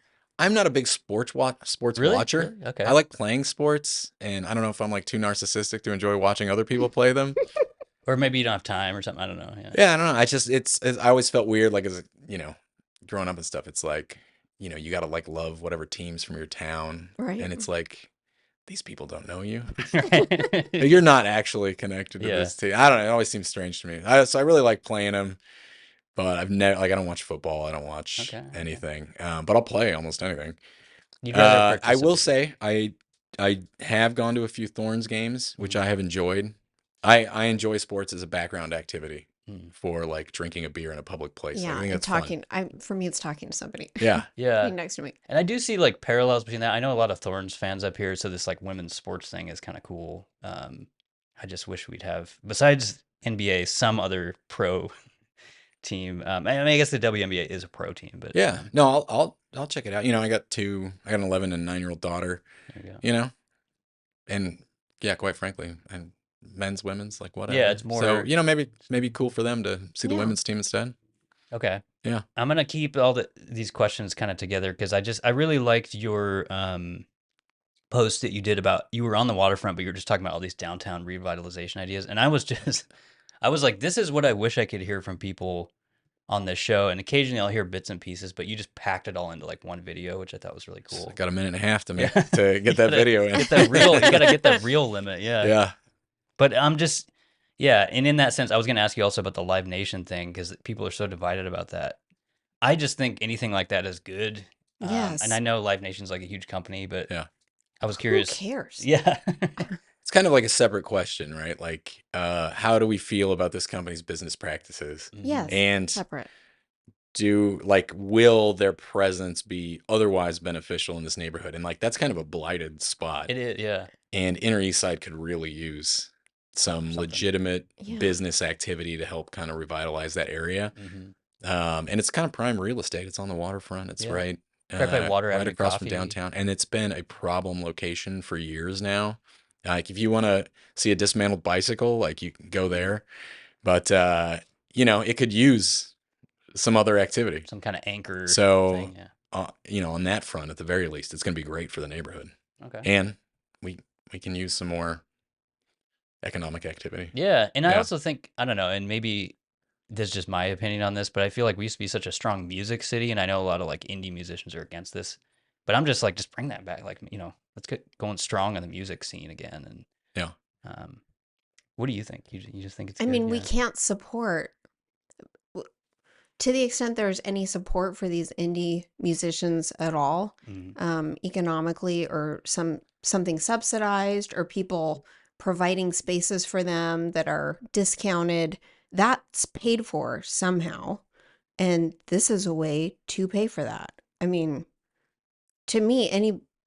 I'm not a big sports watch sports really? watcher. Really? Okay. I like playing sports, and I don't know if I'm like too narcissistic to enjoy watching other people play them. or maybe you don't have time or something. I don't know. Yeah. yeah, I don't know. I just it's, it's I always felt weird, like as a, you know, growing up and stuff. It's like you know you got to like love whatever teams from your town, Right. and it's like these people don't know you. Right. You're not actually connected to Yeah. this team. I don't know. It always seems strange to me. I, so I really like playing them, but I've never like I don't watch football. I don't watch Okay, okay. anything. Um, but I'll play almost anything. You'd Uh, rather I will participate. say I I have gone to a few Thorns games, which Mm. I have enjoyed. I I enjoy sports as a background activity Mm. for like drinking a beer in a public place. yeah, I and think that's fun. talking. I'm for me, it's talking to somebody Yeah, Yeah. being next to me. And I do see like parallels between that. I know a lot of Thorns fans up here, so this like women's sports thing is kind of cool. Um, I just wish we'd have besides NBA some other pro team. Um, I, mean, I guess the WNBA is a pro team, but yeah. No, I'll I'll I'll check it out. You know, I got two. I got an eleven and nine year old daughter. there you go. You know, and yeah, quite frankly, and men's, women's, like whatever. it's more- So you know, maybe maybe cool for them to see the Yeah. women's team instead. Okay. Yeah. I'm gonna keep all the, these questions kind of together because I just I really liked your um post that you did about you were on the waterfront, but you were just talking about all these downtown revitalization ideas, and I was just I was like, this is what I wish I could hear from people on this show, and occasionally I'll hear bits and pieces, but you just packed it all into like one video, which I thought was really So cool. I got a minute and a half to make Yeah. to You get that gotta video in. Get that real, you gotta get that real limit, yeah. yeah. But I'm just, yeah. And in that sense, I was going to ask you also about the Live Nation thing because people are so divided about that. I just think anything like that is good. Um, Yes. and I know Live Nation's like a huge company, but Yeah. I was curious. Who cares? Yeah. It's kind of like a separate question, right? Like, uh, how do we feel about this company's business practices? Yes. And Separate. do like, will their presence be otherwise beneficial in this neighborhood? And like, that's kind of a blighted spot. It is. Yeah. And Inner East Side could really use some Something. legitimate Yeah. business activity to help kind of revitalize that area. Mhm. Um, and it's kind of prime real estate. It's on the waterfront. It's Yeah. right, uh, Right by Water right Avenue across Coffee. from downtown, and it's been a problem location for years now. Like if you want to see a dismantled bicycle, like you can go there, but uh, you know it could use some other activity. Some kind of anchor. So, thing, yeah. Uh, you know, on that front, at the very least, it's going to be great for the neighborhood, Okay. and we we can use some more economic activity. Yeah, and I Yeah. also think I don't know, and maybe this is just my opinion on this, but I feel like we used to be such a strong music city, and I know a lot of like indie musicians are against this, but I'm just like, just bring that back, like you know, let's get going strong on the music scene again, and Yeah. Um, what do you think? You you just think it's? I good? mean, we Yeah. can't support to the extent there's any support for these indie musicians at all, Mhm. um, economically or some something subsidized or people providing spaces for them that are discounted. That's paid for somehow, and this is a way to pay for that. I mean, to me, any